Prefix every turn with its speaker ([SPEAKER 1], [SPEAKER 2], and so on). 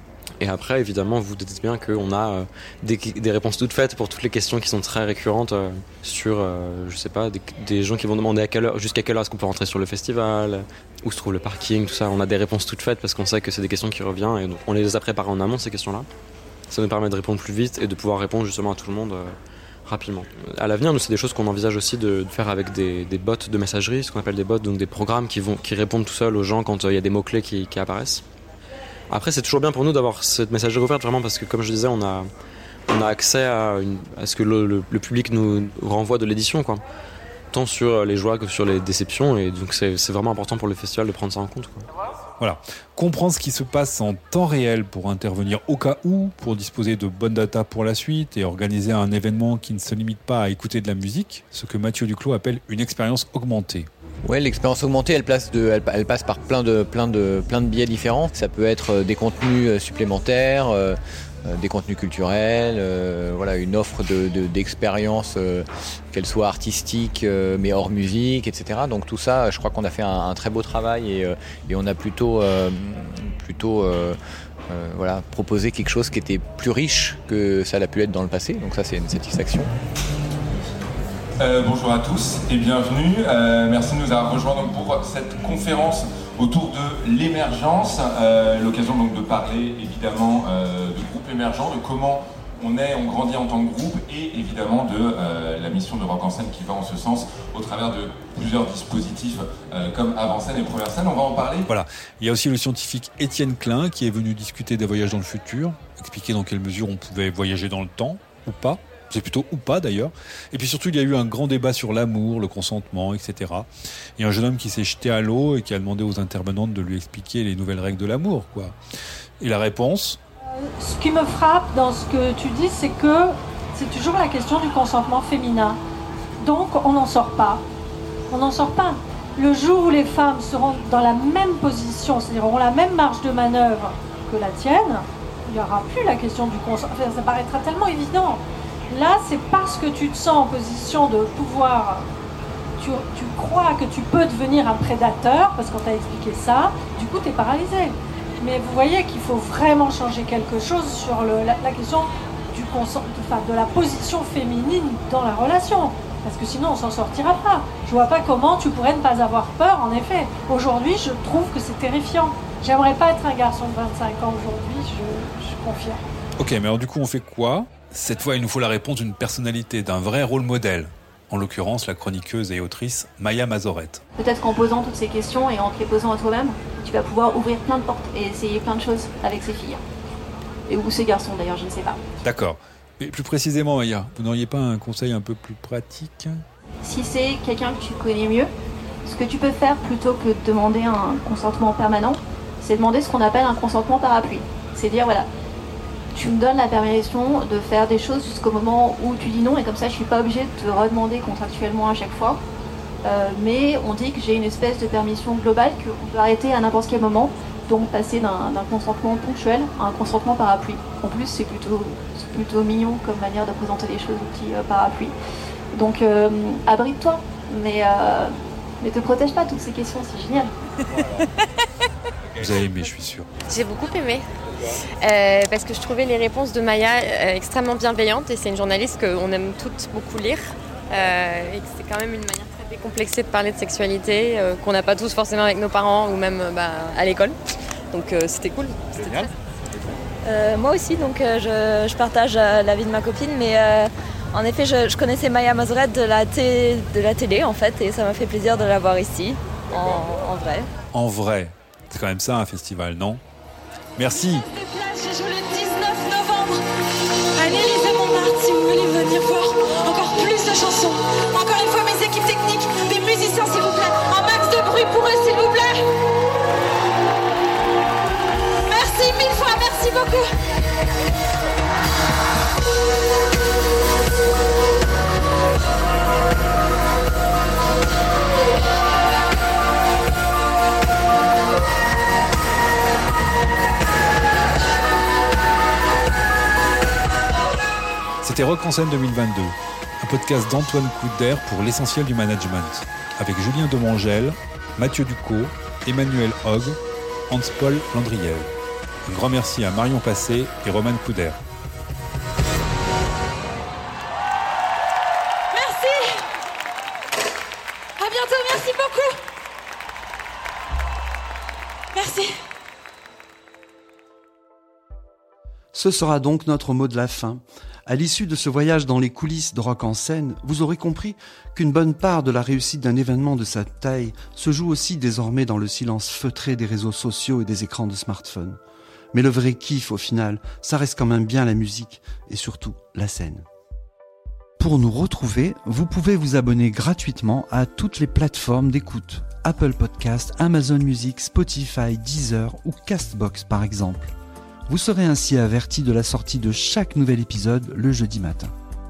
[SPEAKER 1] Et après, évidemment, vous dites bien qu'on a euh, des, réponses toutes faites pour toutes les questions qui sont très récurrentes euh, sur, euh, je sais pas, des, gens qui vont demander à quelle heure, jusqu'à quelle heure est-ce qu'on peut rentrer sur le festival, où se trouve le parking, tout ça. On a des réponses toutes faites parce qu'on sait que c'est des questions qui reviennent et donc on les a préparées en amont ces questions-là. Ça nous permet de répondre plus vite et de pouvoir répondre justement à tout le monde rapidement. À l'avenir, nous, c'est des choses qu'on envisage aussi de, faire avec des, bots de messagerie, ce qu'on appelle des bots, donc des programmes qui, vont, qui répondent tout seuls aux gens quand il y a des mots-clés qui apparaissent. Après, c'est toujours bien pour nous d'avoir cette messagerie ouverte, vraiment, parce que comme je disais, on a, on a accès à, ce que le, public nous renvoie de l'édition, quoi. Tant sur les joies que sur les déceptions, et donc c'est c'est vraiment important pour le festival de prendre ça en compte. Quoi.
[SPEAKER 2] Voilà. Comprendre ce qui se passe en temps réel pour intervenir au cas où, pour disposer de bonnes data pour la suite et organiser un événement qui ne se limite pas à écouter de la musique, ce que Mathieu Duclos appelle une expérience augmentée.
[SPEAKER 3] Ouais, l'expérience augmentée, elle, place de, elle, passe par plein de, plein, de, de biais différents. Ça peut être euh, des contenus euh, supplémentaires, euh, des contenus culturels, voilà, une offre de- de- d'expérience, euh, qu'elle soit artistique mais hors musique, etc. Donc tout ça, je crois qu'on a fait un, très beau travail et, on a plutôt, proposé quelque chose qui était plus riche que ça l'a pu être dans le passé. Donc ça, c'est une satisfaction.
[SPEAKER 4] Euh, bonjour à tous et bienvenue. Euh, merci de nous avoir rejoints donc pour cette conférence autour de l'émergence. Euh, L'occasion donc de parler évidemment euh, de groupes émergents, de comment on est, on grandit en tant que groupe et évidemment de euh, la mission de Rock en scène qui va en ce sens au travers de plusieurs dispositifs euh, comme avant-scène et première scène. On va en parler.
[SPEAKER 2] Voilà. Il y a aussi le scientifique Étienne Klein qui est venu discuter des voyages dans le futur, expliquer dans quelle mesure on pouvait voyager dans le temps ou pas. C'est plutôt ou pas d'ailleurs. Et puis surtout, il y a eu un grand débat sur l'amour, le consentement, etc. Il y a un jeune homme qui s'est jeté à l'eau et qui a demandé aux intervenantes de lui expliquer les nouvelles règles de l'amour, quoi. Et la réponse
[SPEAKER 5] Ce qui me frappe dans ce que tu dis, c'est que c'est toujours la question du consentement féminin. Donc, on n'en sort pas. On n'en sort pas. Le jour où les femmes seront dans la même position, c'est-à-dire auront la même marge de manœuvre que la tienne, il n'y aura plus la question du consentement. Ça paraîtra tellement évident. Là, c'est parce que tu te sens en position de pouvoir. Tu, crois que tu peux devenir un prédateur, parce qu'on t'a expliqué ça, du coup, tu es paralysé. Mais vous voyez qu'il faut vraiment changer quelque chose sur la, question de la position féminine dans la relation. Parce que sinon, on s'en sortira pas. Je vois pas comment tu pourrais ne pas avoir peur, en effet. Aujourd'hui, je trouve que c'est terrifiant. J'aimerais pas être un garçon de 25 ans aujourd'hui, je, je confirme.
[SPEAKER 2] Ok, mais alors du coup, on fait quoi? Cette fois, il nous faut la réponse d'une personnalité, d'un vrai rôle modèle. En l'occurrence, la chroniqueuse et autrice Maya Mazorette.
[SPEAKER 6] Peut-être qu'en posant toutes ces questions et en te les posant à toi-même, tu vas pouvoir ouvrir plein de portes et essayer plein de choses avec ces filles. Et ou ces garçons d'ailleurs, je ne sais pas.
[SPEAKER 2] D'accord. Mais plus précisément, Maya, vous n'auriez pas un conseil un peu plus pratique?
[SPEAKER 6] Si c'est quelqu'un que tu connais mieux, ce que tu peux faire plutôt que de demander un consentement permanent, c'est demander ce qu'on appelle un consentement parapluie. C'est dire voilà, tu me donnes la permission de faire des choses jusqu'au moment où tu dis non et comme ça je suis pas obligée de te redemander contractuellement à chaque fois. Euh, mais on dit que j'ai une espèce de permission globale qu'on peut arrêter à n'importe quel moment, donc passer d'un consentement ponctuel à un consentement parapluie. En plus c'est plutôt, plutôt mignon comme manière de présenter les choses, petit euh, parapluie. Donc euh, abrite-toi, mais, mais te protège pas, toutes ces questions, c'est génial.
[SPEAKER 2] Vous avez aimé, je suis sûr.
[SPEAKER 7] J'ai beaucoup aimé. Euh, parce que je trouvais les réponses de Maya euh, extrêmement bienveillantes et c'est une journaliste qu'on aime toutes beaucoup lire euh, et que c'est quand même une manière très décomplexée de parler de sexualité euh, qu'on n'a pas tous forcément avec nos parents ou même bah, à l'école. Donc euh, c'était cool. C'était très-
[SPEAKER 8] Euh, moi aussi, donc euh, je, je partage euh, l'avis de ma copine, mais euh, en effet, je, je connaissais Maya Mazret de la, de la télé en fait, et ça m'a fait plaisir de la voir ici, en, en vrai.
[SPEAKER 2] En vrai, c'est quand même ça un festival, non? Merci.
[SPEAKER 9] Je joue le 19 novembre à l'Élysée Montmartre si vous voulez venir voir encore plus de chansons. Encore une fois, mes équipes techniques, des musiciens s'il vous plaît. Un max de bruit pour eux s'il vous plaît. Merci mille fois, merci beaucoup.
[SPEAKER 2] C'était Rock en scène 2022, un podcast d'Antoine Couder pour l'essentiel du management, avec Julien Demangel, Mathieu Ducot, Emmanuel Hogg, Hans-Paul Landriel. Un grand merci à Marion Passé et Roman Couder.
[SPEAKER 9] Merci. À bientôt, merci beaucoup. Merci.
[SPEAKER 10] Ce sera donc notre mot de la fin. À l'issue de ce voyage dans les coulisses de Rock en scène, vous aurez compris qu'une bonne part de la réussite d'un événement de cette taille se joue aussi désormais dans le silence feutré des réseaux sociaux et des écrans de smartphone. Mais le vrai kiff au final, ça reste quand même bien la musique et surtout la scène. Pour nous retrouver, vous pouvez vous abonner gratuitement à toutes les plateformes d'écoute. Apple Podcast, Amazon Music, Spotify, Deezer ou Castbox par exemple. Vous serez ainsi averti de la sortie de chaque nouvel épisode le jeudi matin.